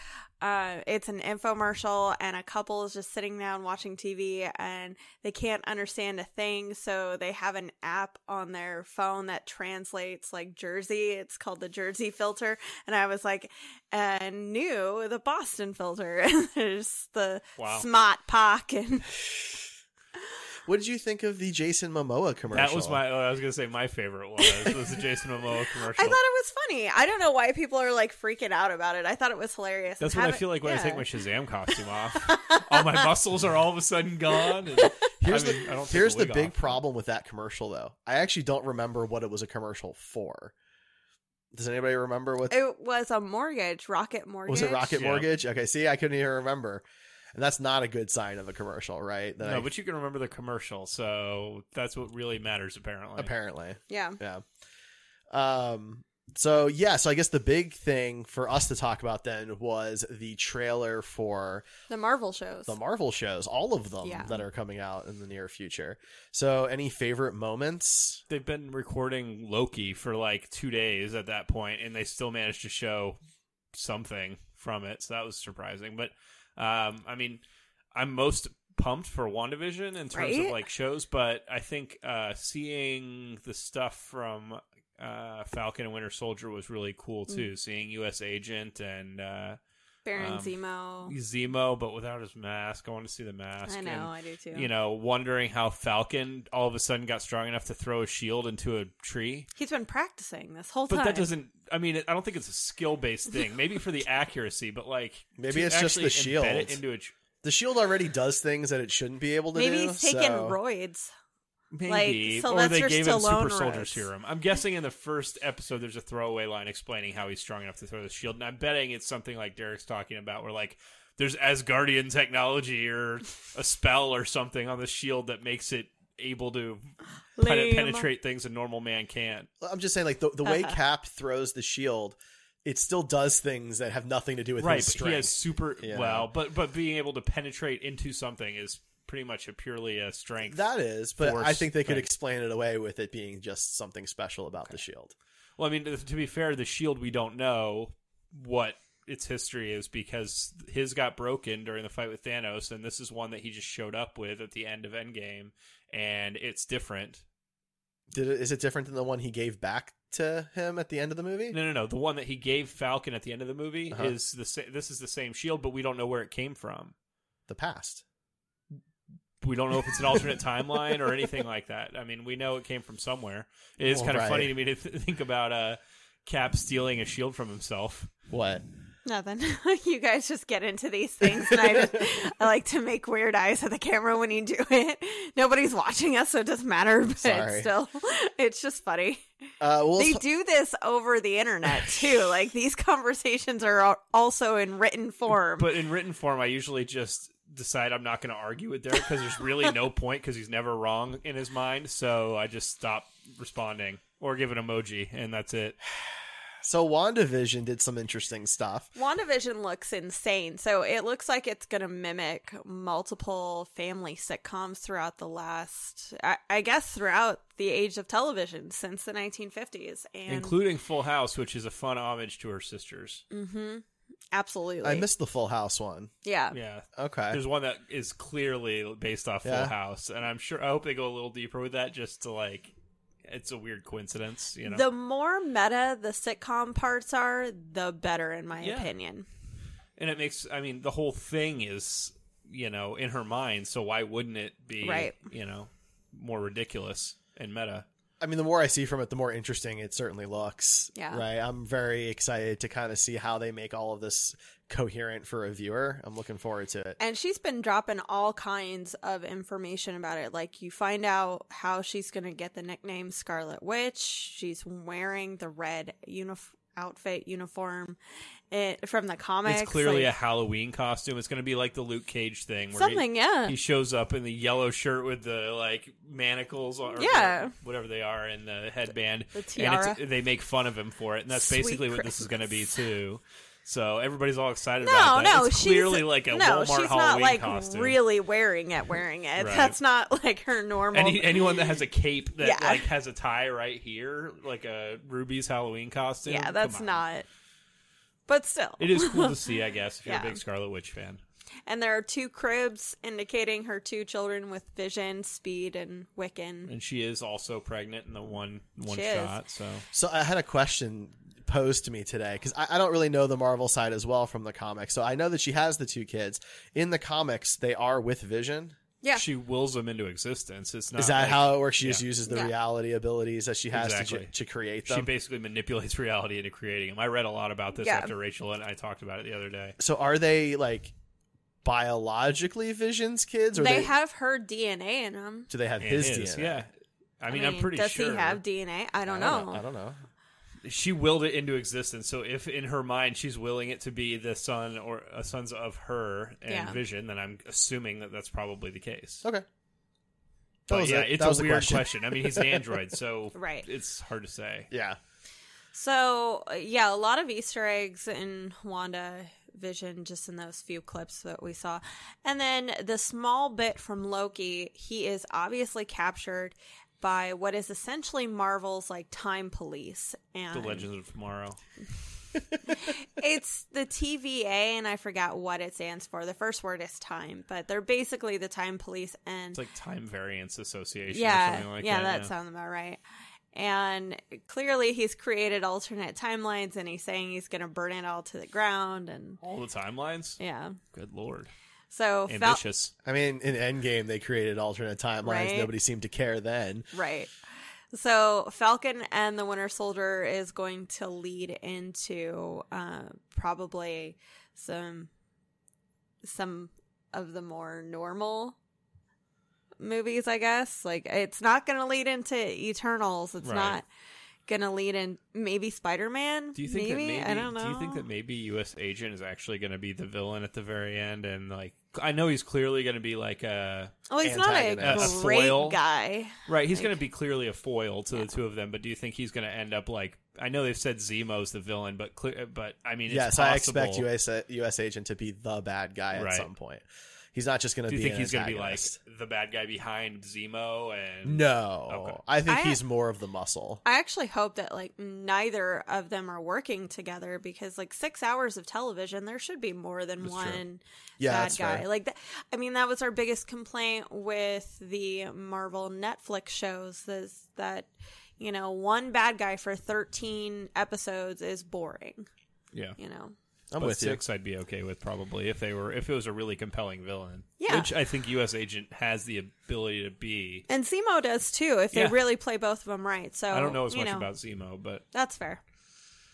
uh, it's an infomercial and a couple is just sitting down watching TV and they can't understand a thing. So they have an app on their phone that translates like Jersey. It's called the Jersey filter. And I was like, and new the Boston filter. And there's the Wow. smart pock and What did you think of the Jason Momoa commercial? That was my. Oh, I was gonna say my favorite was was the Jason Momoa commercial. I thought it was funny. I don't know why people are like freaking out about it. I thought it was hilarious. That's And what I haven't- feel like when I yeah. take my Shazam costume off. all my muscles are all of a sudden gone. And Here's I mean, I the don't take here's the wig big off. problem with that commercial though. I actually don't remember what it was a commercial for. Does anybody remember what It was a mortgage, Rocket Mortgage. was it? Rocket Yeah. Mortgage. Okay, see, I couldn't even remember, and that's not a good sign of a commercial, right? That No, I- but you can remember the commercial, so that's what really matters. Apparently, apparently, Yeah. yeah. Um. So yeah, so I guess the big thing for us to talk about then was the trailer for The Marvel shows. the Marvel shows, all of them Yeah. that are coming out in the near future. So any favorite moments? they've been recording Loki for like two days at that point, and they still managed to show something from it. So that was surprising. But um, I mean, I'm most pumped for WandaVision in terms of Right? like shows, but I think uh, seeing the stuff from uh, Falcon and Winter Soldier was really cool too. Seeing U.S. Agent and uh, Baron um, Zemo. Zemo, but without his mask. I want to see the mask. I and- know, I do too. you know, wondering how Falcon all of a sudden got strong enough to throw a shield into a tree. He's been practicing this whole But time. that doesn't. I mean, I don't think it's a skill based thing. Maybe for the accuracy, but like Maybe to it's just the actually shield. embed it into a tr- The shield already does things that it shouldn't be able to Maybe do. he's taking so- roids. maybe, Like, or they Sylvester gave him Stallone super soldier roads. serum. I'm guessing in the first episode, there's a throwaway line explaining how he's strong enough to throw the shield, and I'm betting it's something like Derek's talking about, where like there's Asgardian technology or a spell or something on the shield that makes it able to pen- Lame. penetrate things a normal man can't. I'm just saying, like the, the way Uh-huh. Cap throws the shield, it still does things that have nothing to do with right his but he has strength. super Yeah. well but but being able to penetrate into something is pretty much a purely a strength. That is, but force I think they could thing. explain it away with it being just something special about the shield. Well, I mean, to be fair, the shield we don't know what its history is because his got broken during the fight with Thanos, and this is one that he just showed up with at the end of Endgame, and it's different. Did it, is it different than the one he gave back to him at the end of the movie? No, no, no. The one that he gave Falcon at the end of the movie Uh-huh. is the sa- this is the same shield, but we don't know where it came from. The past. We don't know if it's an alternate timeline or anything like that. I mean, we know it came from somewhere. It is Well, kind of right. funny to me to th- think about uh, Cap stealing a shield from himself. What? Nothing. you guys just get into these things, and I, just, I like to make weird eyes at the camera when you do it. Nobody's watching us, so it doesn't matter. But Sorry. still, it's just funny. Uh, well, They let's- do this over the internet too. Like these conversations are al- also in written form. But in written form, I usually just decide I'm not going to argue with Derek because there's really no point because he's never wrong in his mind. So I just stop responding or give an emoji, and that's it. so WandaVision did some interesting stuff. WandaVision looks insane. So it looks like it's going to mimic multiple family sitcoms throughout the last, I, I guess, throughout the age of television since the 1950s. And Including Full House, which is a fun homage to her sisters. Mm-hmm. absolutely. I missed the Full House one. yeah. Yeah. Okay. There's one that is clearly based off Yeah. Full House, and I'm sure I hope they go a little deeper with that just to like it's a weird coincidence, you know. The more meta the sitcom parts are, the better, in my Yeah. opinion. and it makes I mean the whole thing is, you know, in her mind, so why wouldn't it be Right. you know, more ridiculous and meta? I mean, the more I see from it, the more interesting it certainly looks. Yeah. Right. I'm very excited to kind of see how they make all of this coherent for a viewer. I'm looking forward to it. And she's been dropping all kinds of information about it. Like you find out how she's going to get the nickname Scarlet Witch. She's wearing the red unif- outfit uniform it, from the comics. It's clearly a like, Halloween costume. It's going to be like the Luke Cage thing, where something. He, yeah. he shows up in the yellow shirt with the like manacles or Yeah. whatever they are and the headband. The And tiara. it's, they make fun of him for it, and that's Sweet basically what this is going to be Christmas. too. So everybody's all excited no, about that. no, it's she's clearly like a no, Walmart she's Halloween not like costume. really wearing it, wearing it. Right. That's not like her normal. Any, anyone that has a cape that Yeah. like has a tie right here, like a Ruby's Halloween costume. yeah, come that's on. not. But still, It is cool to see, I guess, if you're Yeah. a big Scarlet Witch fan. And there are two cribs indicating her two children with vision, speed, and Wiccan. and she is also pregnant in the one one She is. shot. So So I had a question posed to me today because I, I don't really know the Marvel side as well from the comics. So I know that she has the two kids. In the comics, they are with Vision. Yeah. she wills them into existence. It's not Is that like- how it works? She just yeah. uses the Yeah. reality abilities that she has to, Exactly. ju- to create she them. basically manipulates reality into creating them? I read a lot about this Yeah. after Rachel and I talked about it the other day. so are they like biologically Vision's kids, or They have her DNA in them. do they have And his, DNA? yeah. I mean, I am pretty does sure he have DNA? I don't, know. I don't know. she willed it into existence. So if in her mind she's willing it to be the son or uh, sons of her and Yeah. Vision, then I'm assuming that that's probably the case. Okay. That But was yeah, it. it's That was a the weird question. I mean, he's an android, so Right. it's hard to say. Yeah. So uh, yeah, a lot of Easter eggs in Wanda Vision just in those few clips that we saw. And then the small bit from Loki, he is obviously captured by what is essentially Marvel's like time police and The Legends of Tomorrow. it's the TVA, and I forgot what it stands for. The first word is time, but they're basically the time police. And It's like Time Variance Association or yeah, something like yeah, that. that sounds about right. And clearly, he's created alternate timelines, and he's saying he's going to burn it all to the ground. And All the timelines? yeah, Good lord. so Fal- Ambitious. I mean, in Endgame, they created alternate timelines. Right. Nobody seemed to care then. right. So Falcon and the Winter Soldier is going to lead into uh, probably some some of the more normal movies, I guess. Like it's not going to lead into Eternals. It's Right. not going to lead in maybe Spider Man. Do you think maybe? that maybe I don't know. do you think that maybe US Agent is actually going to be the villain at the very end and like I know he's clearly going to be like a Well, he's not Antagonist. a A great foil? guy. right, he's going to be clearly a foil to the two of them, but do you think he's going to end up like I know they've said Zemo's the villain, but clear, but I mean, it's yes, I possible. expect US, U.S. agent to be the bad guy at Right. some point. He's not just going to Do be. you think an he's going to be like antagonist. the bad guy behind Zemo? And No, Okay. I think I- he's more of the muscle. I actually hope that like neither of them are working together because like six hours of television, there should be more than That's true. one Yeah, bad that's guy. fair. Like, that, I mean, that was our biggest complaint with the Marvel Netflix shows is that you know one bad guy for thirteen episodes is boring. yeah, You know, I'm but with you. six, I'd be okay with probably if they were if it was a really compelling villain. Yeah. which I think U.S. Agent has the ability to be. and Zemo does too if they Yeah. really play both of them right. So I don't know as you much about Zemo, but That's fair.